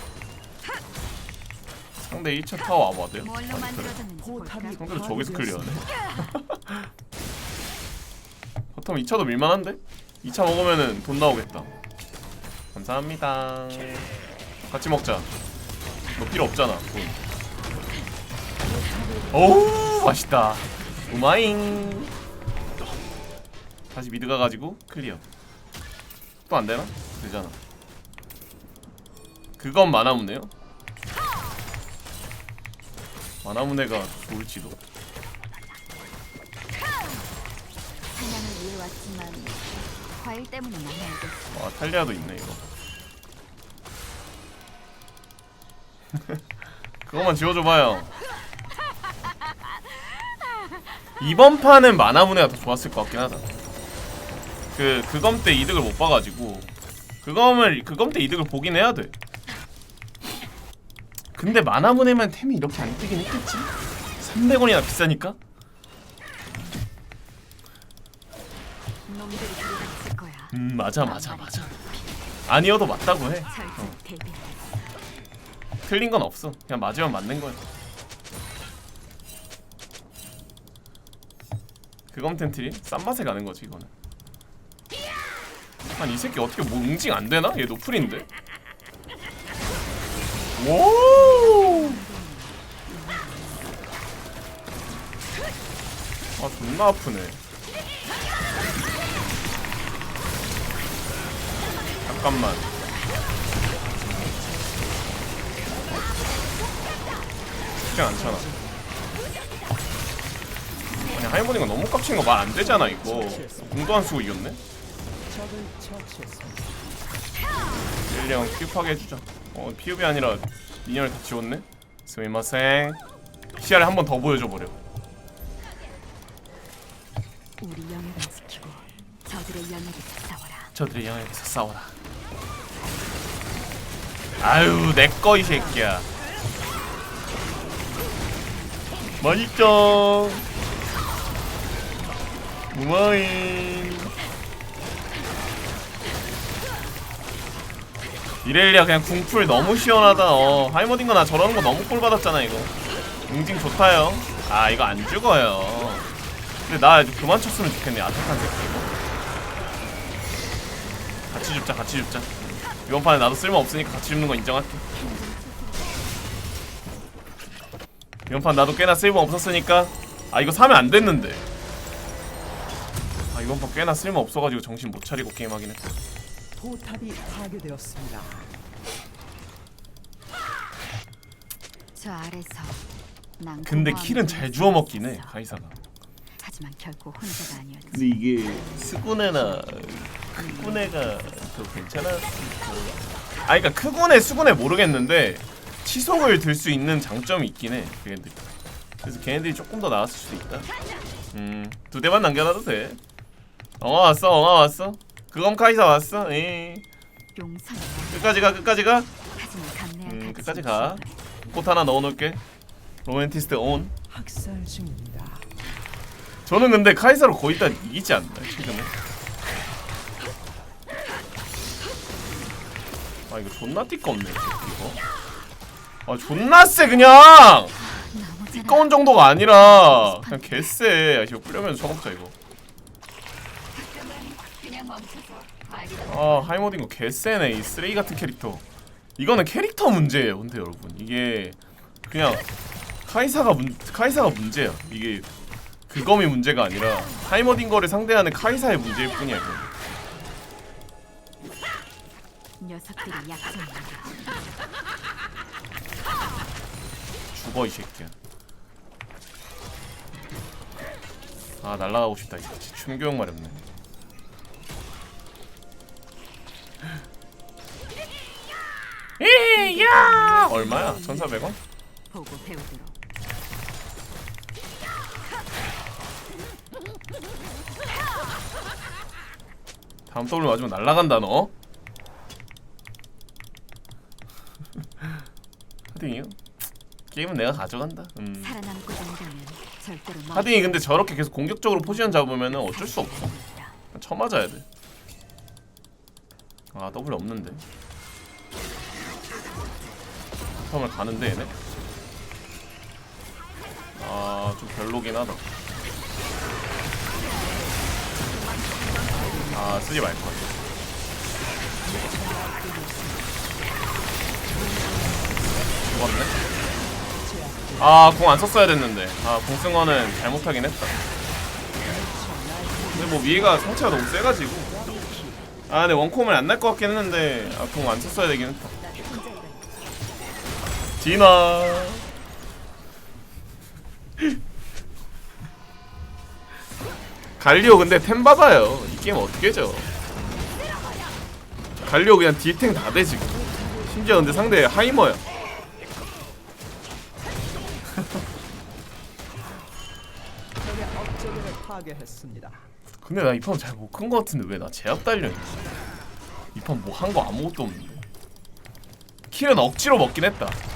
상대 1차 타워 와봐도요? 아니 그래 상대도 저기서 클리어하네 버텀 2차도 밀만한데? 2차 먹으면은 돈 나오겠다 감사합니다. 같이 먹자. 너 필요 없잖아. 돈 오우 맛있다. 우마잉. 다시 미드 가가지고 클리어. 또 안되나? 되잖아. 그건 만화문네요. 만화문네가 좋을지도? 사냥을 왔지만 과일 때문에 만나야겠어. 와 탈리아도 있네 이거. 그것만 지워줘봐요. 이번 판은 마나문네가 더 좋았을 것 같긴 하다. 그 그검 때 이득을 못 봐가지고. 그검을 그검 때 이득을 보긴 해야 돼. 근데 마나문네면 템이 이렇게 안 뜨긴 했겠지? 300원이나 비싸니까 음 맞아 맞아 맞아 아니어도 맞다고 해 대비. 틀린 건 없어. 그냥 맞으면 맞는 거야. 그검 텐트리 싼 맛에 가는 거지 이거는. 아니 이 새끼 어떻게 뭐 응징 안 되나? 얘 노플인데. 오! 아 존나 아프네. 잠깐만. 쉽지 않잖아. 아니 하이모니가 너무 깝치는 거 말 안 되잖아 이거. 공도 안 쓰고 이겼네. 적을 처치했습니다. 일령 큐하게 해주자. 어 피읍이 아니라 미니언을 다 지웠네. 스미마생. 시야를 한 번 더 보여줘 버려. 우리 영역을 지키고 저들의 영역에서 싸워라. 저들의 영역에서 싸워라. 아유 내꺼 이 새끼야. 맛있죠. 우마인. 이렐리아 그냥 궁풀 너무 시원하다. 어 하이머딩거 나 저러는 거 너무 꿀 받았잖아 이거. 응징 좋다요. 아 이거 안 죽어요. 근데 나 그만 쳤으면 좋겠네 아타칸 새끼. 같이 줍자 같이 줍자 이번 판에 나도 쓸모 없으니까 같이 줍는 거 인정할게 이번 판 나도 꽤나 쓸모 없었으니까 아 이거 사면 안 됐는데 아 이번 판 꽤나 쓸모 없어가지고 정신 못 차리고 게임하긴 했다 포탑이 파괴되었습니다. 저 아래서 난 근데 공허함을 킬은 잘 주워 먹긴 해. 카이사가 하지만 결코 혼자가 아니었지. 근데 이게 스구네나 크구네가 더 괜찮았을 아 그니까 크구네 수구네 모르겠는데 치속을 들 수 있는 장점이 있긴 해 걔네들이. 그래서 걔네들이 조금 더 나았을 수도 있다. 음두 대만 남겨놔도 돼. 엉아 왔어 엉아 왔어? 그검 카이사 왔어? 에이 용서는 끝까지 가 끝까지 가? 하지만 감내할 음, 끝까지 가. 없어. 꽃 하나 넣어놓을게. 로맨티스트 온. 학살 중입니다. 저는 근데 카이사로 거의 다 이기지 않나 최근에 아 이거 존나 띠껍네 이거. 아 존나 쎄 그냥! 띠꺼운 정도가 아니라 그냥 개쎄. 아 이거 뿌려면서 쳐먹자 이거. 아 하이모딩 거 개쎄네 이 쓰레기 같은 캐릭터. 이거는 캐릭터 문제예요 근데 여러분. 이게 그냥 카이사가 문 카이사가 문제야. 이게 그검이 문제가 아니라 하이머딩 거를 상대하는 카이사의 문제일 뿐이야 이거. 녀석들이 약점이야. 죽어 이 새끼야 아 날라가고 싶다 이제 충교형 마렵네 이야 얼마야? 1,400원? 보고 배우도록. 다음 더블 맞으면 날라간다 너 하딩이요? 게임은 내가 가져간다 음. 살아남고자 한다면 절대로 멈- 하딩이 근데 저렇게 계속 공격적으로 포지션 잡으면 어쩔 수 없어 쳐맞아야 돼. 아 더블 없는데. 처음을 가는데 얘네. 아좀 별로긴 하다. 아 쓰지 말 걸. 죽었네. 아 공 안 썼어야 됐는데. 아공 쓴 거는 잘못하긴 했다. 근데 뭐 위에가 상체가 너무 세가지고. 아 근데 원콤을 안 날 것 같긴 했는데 아 공 안 썼어야 되긴 했다. 디나. 갈리오 근데 템 받아요. 이 게임 어떻게 져 갈리오 그냥 딜탱 다돼 지금. 심지어 근데 상대 하이머야 파괴 했습니다. 근데 나 이판 잘 못 큰 거 같은데 왜 나 제압 달려있지? 이판 뭐 한 거 아무것도 없는데 킬은 억지로 먹긴 했다